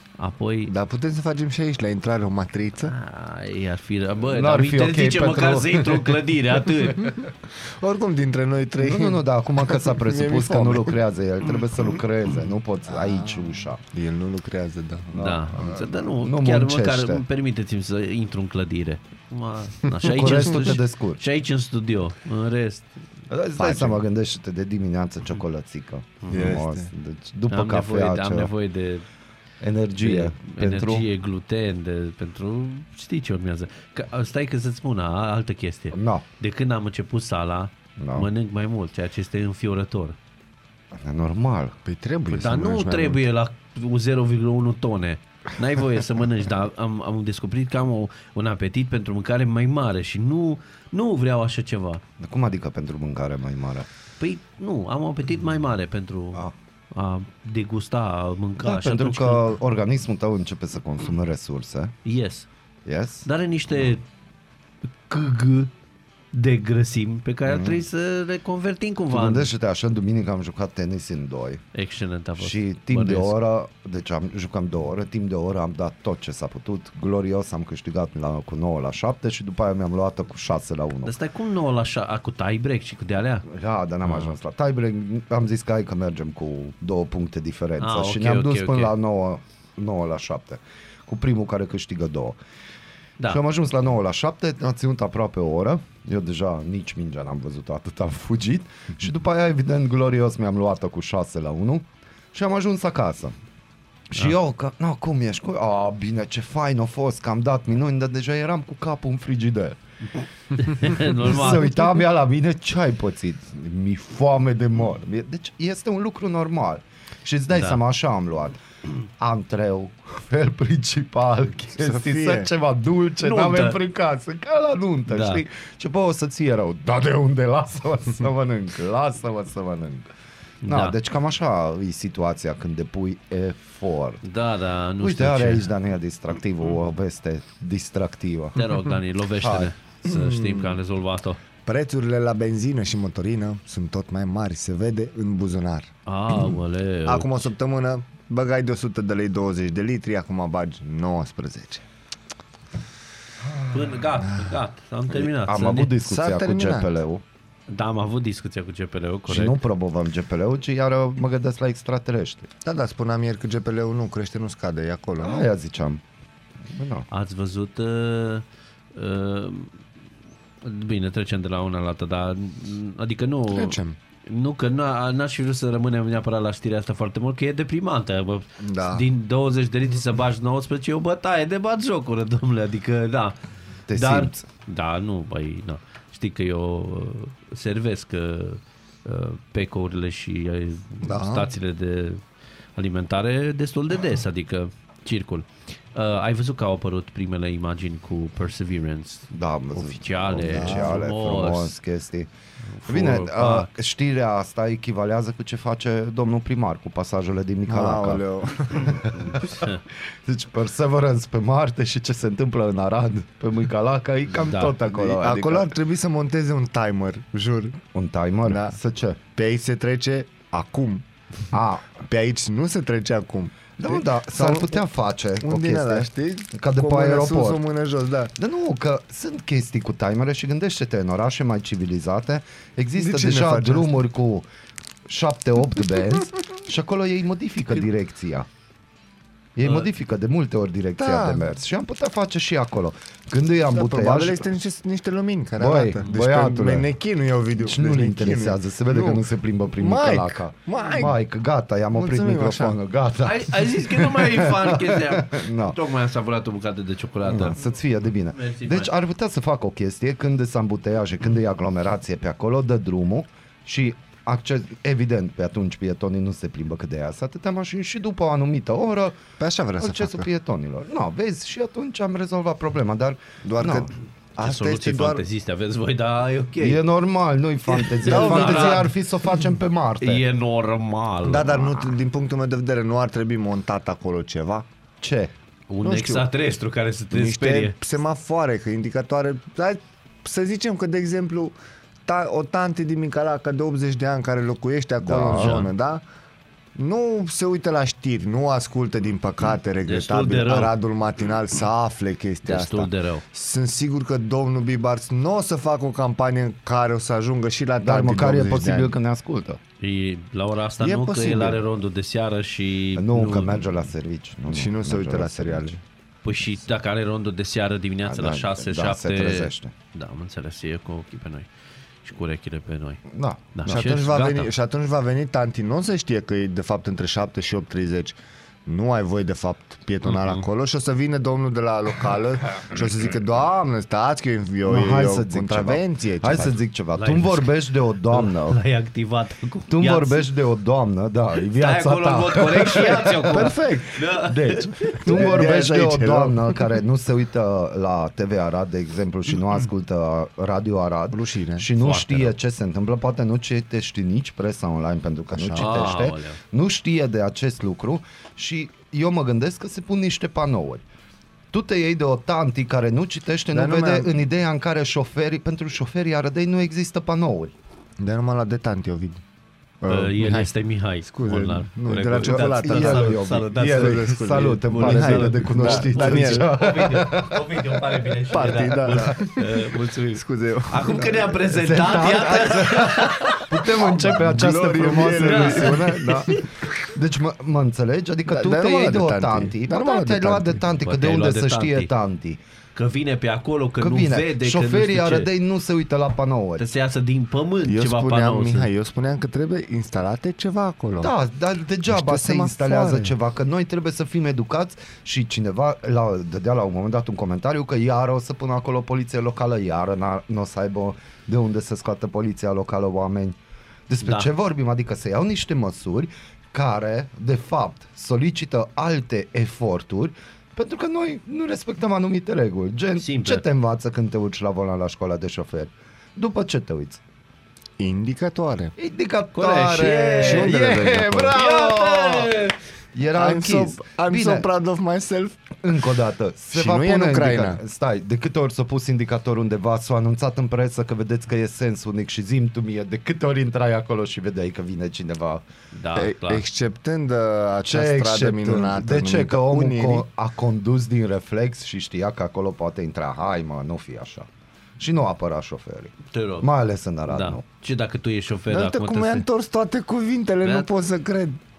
apoi da. Dar putem să facem și aici, la intrare, o matriță? ai, ar fi bă, N-ar dar fi mi interzice ok măcar pentru- să Da, intru în clădire, atât. Oricum, dintre noi trei. Nu, nu, nu, dar acum că s-a presupus Mi-e că nu foame. lucrează el, trebuie să lucreze, nu poți aici ușa. El nu lucrează, da. da, da, dar nu, nu nu chiar muncește. măcar îmi permiteți-mi să intru în clădire. Ma, na, și, aici Cu în restul te studio, descurci. și aici în studio, în rest. Dar Îți dai seama, gândește-te de dimineață ciocolățică. Este. Frumos. Deci, după am, cafea, nevoie, am acea nevoie de energie. de energie, gluten, de, pentru știi ce urmează. Că, stai că să-ți spun a, altă chestie. No. De când am început sala, Da. da. mănânc mai mult, ceea ce este înfiorător. E normal. Păi trebuie să Dar nu mănânci mai trebuie la 0,1 tone. N-ai voie să mănânci, dar am, am descoperit că am o, un apetit pentru mâncare mai mare și nu, nu vreau așa ceva. Dar Cum adică pentru mâncare mai mare? Păi nu, am un apetit mai mare pentru a, A. a degusta, a mânca. Ah. Da, și pentru atunci că organismul tău începe să consume resurse. Când... Yes. Yes? Dar are niște câg de grăsimi pe care ar trebui să le convertim Mm. Tu cumva. în- gândește-te, așa, duminică am jucat tenis în doi. Excelent a fost. Și timp de Bănuiesc. o oră, deci am jucam două ore, timp de o oră am dat tot ce s-a putut, glorios am câștigat la, cu 9 la 7 și după aia mi-am luat cu 6 la 1. Dar stai cum 9 la 6, cu tie break și cu de alea? Da, Ah. dar n-am ajuns la tiebreak, am zis că hai că mergem cu două puncte diferență Ah, și ok, ne-am ok, dus ok. până la 9, 9 la 7, cu primul care câștigă două. Da. Și am ajuns la 9 la 7, a ținut aproape o oră, eu deja nici mingea n-am văzut, atât am fugit și după aia evident glorios mi-am luat-o cu 6 la 1 și am ajuns acasă. Și Ah. da. eu, că, no, cum ești? Cu... A, bine, ce fain a fost, că am dat minuni, dar deja eram cu capul în frigider. Se Normal. uita ea la mine, ce ai pățit? Mi foame de mor. Mi- Deci este un lucru normal. Și îți dai da. Da. seama, așa am luat. Antreu, fel principal, chestii, fie. să ceva dulce, Nuntă. n-avem prin casă, ca la nuntă, da. Da. știi? Ce bă, o să ție rău, da de unde, lasă-mă să mănânc, lasă-mă să mănânc. Na, da. Da. deci cam așa e situația când depui efort. Da, da, nu Uite, știu are ce. aici Daniel distractivul, o veste distractivă. Te rog, Dani, lovește-ne. Să știm că am rezolvat-o. mult. Prețurile la benzină și motorină sunt tot mai mari, se vede în buzunar. Aoleu. Acum o săptămână băgai de 100 de lei 20 de litri, acum bagi 19. Până, gata, gata, am terminat. Am Să avut ne- discuția cu terminat. GPL-ul. Da, am avut discuția cu CPL-ul, Corect. corect. Și nu promovăm GPL-ul, ci iar mă gândesc la extraterestri. Da, da, spuneam ieri că GPL-ul nu crește, nu scade, e acolo. nu? Aia ziceam. Bă, da. Ați văzut... Uh, uh, bine, trecem de la una la alta, dar... Adică nu... Trecem. Nu, că n-a, n-aș fi vrut să rămânem neapărat la știrea asta foarte mult, că e deprimantă. Bă. Da. Din 20 de litri să bagi 19, e o bătaie de bat jocură, domnule, adică da. Te simți. Da, nu, băi, nu. Știi că eu uh, servesc uh, uh, pecourile și uh, da. Da. stațiile de alimentare destul de des, adică circul. Uh, ai văzut că au apărut primele imagini cu Perseverance Da, am văzut. Oficiale, oficiale frumos. frumos. frumos chestii. Bine, a, pac. știrea asta echivalează cu ce face domnul primar cu pasajele din Micalaca. Aoleu. Deci Perseverance pe Marte și ce se întâmplă în Arad pe Micalaca e cam Da. da. tot acolo. Acolo, adică ar trebui să monteze un timer, jur. un timer? Da. Da. Să ce? Pe aici se trece acum. A, Pe aici nu se trece acum. da, mă, da, s-ar putea face o Deci Un din ăla, chestie. știi? Ca de Cu pe o mână Sus, aeroport. o mână jos, da. Dar nu, că sunt chestii cu timere și gândește-te, în orașe mai civilizate există De ce ne deja faci drumuri cu 7-8 benzi și acolo ei modifică direcția. Ei modifică de multe ori direcția Da. de mers și am putea face și acolo. Când îi am Da, probabil buteiaj, este niște, niște lumini care Băi, arată. Deci băiatule. pe, ne chinuie Ovidiu. deci nu Deci le ne interesează, chinuie. se vede că nu se plimbă prin Mike, Micalaca. Mike. Mike, gata, i-am oprit Mulțumim, așa. microfonul, gata. Ai, ai zis că nu mai e fan chestia. No. Tocmai am savurat o bucată de ciocolată. Da, să-ți fie de bine. Mersi, deci Mike. ar putea să facă o chestie când sunt ambuteiaje, când e aglomerație pe acolo, dă drumul și acces, evident, pe atunci pietonii nu se plimbă cât de iasă atâtea mașini și după o anumită oră Pe așa vrea să accesul facă. pietonilor. Nu, vezi, și atunci am rezolvat problema, dar Doar na, că Ce asta este soluții doar... fanteziste aveți voi, dar e ok. e normal, nu-i fantezie. Da, Fantezia da. ar fi să o facem pe Marte. E normal. Da, dar nu, din punctul meu de vedere nu ar trebui montat acolo ceva. Ce? Un știu. extraterestru care să te niște sperie. semafoare, că indicatoare. Dar să zicem că, de exemplu, ta, o tante din Micalaca de 80 de ani care locuiește acolo Da. da. în zonă, da? Nu se uită la știri, nu ascultă, din păcate, de regretabil, rău. Aradul matinal să afle chestia Destul asta. de rău. Sunt sigur că domnul Bibarț nu o să facă o campanie în care o să ajungă și la Dar tanti măcar de e 80 Da, de posibil ani. că ne ascultă. E, la ora asta E nu, posibil. că el are rondul de seară și... Nu, că merge la servici. Nu, Și nu se merge uită la servici. seriale. Păi și dacă are rondul de seară dimineața Da, la da, 6, da, 7... se trezește. Da, am înțeles, e cu ochii pe noi și cu urechile pe noi. Da. Da, Și atunci, va gata. veni, și atunci va veni tanti, nu o să știe că e de fapt între 7 și 8.30. Nu ai voie de fapt pietonal Mhm. mm-hmm. acolo și o să vină domnul de la locală și o să zică, doamnă, stați că e, e, Nu, e, hai e să o zic contravenție. ceva. Hai ceva. să zic ceva. La Tu îmi Ivescu. vorbești de o doamnă. L-ai activat acum. Tu îmi Ia-ți- vorbești de o doamnă, da, e Stai viața acolo în mod ta. corect și ia-ți acum. Perfect. Da. Deci, tu îmi De- vorbești de de o aici, nu? doamnă care nu se uită la TV Arad, de exemplu, și nu ascultă Radio Arad Rușine. și nu Foarte știe rău. ce se întâmplă, poate nu citești nici presa online pentru că nu Așa. citește, Aoleu. nu știe de acest lucru și eu mă gândesc că se pun niște panouri. Tu te iei de o tanti care nu citește, Dar nu nu vede mai am- în ideea în care șoferii, pentru șoferii arădei nu există panouri. De numai la de tanti, Ovid. Ă, Oh, Uh, el este Mihai. Scuze, Molnar. nu, Corect. de la ciocolată. Da, El, salut, Iobi. salut, da, El, salut. Iobi. Salut, îmi Bun, pare Mihai. bine de cunoștință. Da, Daniel. zicea. Ovidiu, Ovidiu, îmi pare bine și Party, mie, da, Bun. da. Uh, Mulțumim. Scuze. Acum că ne-am prezentat, iată, Putem începe această Glorie frumoasă vierii. emisiune. Da. Deci mă, mă înțelegi? Adică Da, tu dar te nu mă iei de lua de o tanti. tanti. Dar Dar nu mă nu lua de te-ai luat tanti. de tanti, Bă, că de te-ai unde luat de să știe tanti. tanti? că vine pe acolo, că, Că nu vine, vede, că nu șoferii știu ce. arădei nu se uită la panouri. Trebuie să iasă din pământ Eu ceva spuneam, panouri. Mihai, eu spuneam că trebuie instalate ceva acolo. Da, dar degeaba Niște se instalează semafoare. ceva, că noi trebuie să fim educați și cineva la, dădea la un moment dat un comentariu că iară o să pună acolo poliție locală, iară nu o să aibă de unde să scoată poliția locală oameni. Despre Da. da. ce vorbim? Adică să iau niște măsuri care, de fapt, solicită alte eforturi pentru că noi nu respectăm anumite reguli. Gen, Simple. ce te învață când te urci la volan la școala de șofer? După ce te uiți? Indicatoare. Corect. Și- Indicatoare! și unde le Yeah, vezi acolo? bravo! Iată! Era I'm so, închis. I'm Bine, so proud of myself. încă o dată. Se Și va nu e pune în Ucraina. indica- Stai, de câte ori s-a pus indicator undeva, s-a anunțat în presă că vedeți că e sens unic și zim tu mie de câte ori intrai acolo și vedeai că vine cineva. Da, E- clar. Exceptând uh, Ah, Ce acea stradă exceptăm? minunată. De ce? numită Că omul Unirii. co- a condus din reflex și știa că acolo poate intra. Hai mă, nu fi așa. Și nu apăra șoferii. Te rog. Mai ales în Arad, da. nu. Ce dacă tu ești șofer Dar uite acum cum ai trebuie să- întors toate cuvintele, Da. nu pot să cred.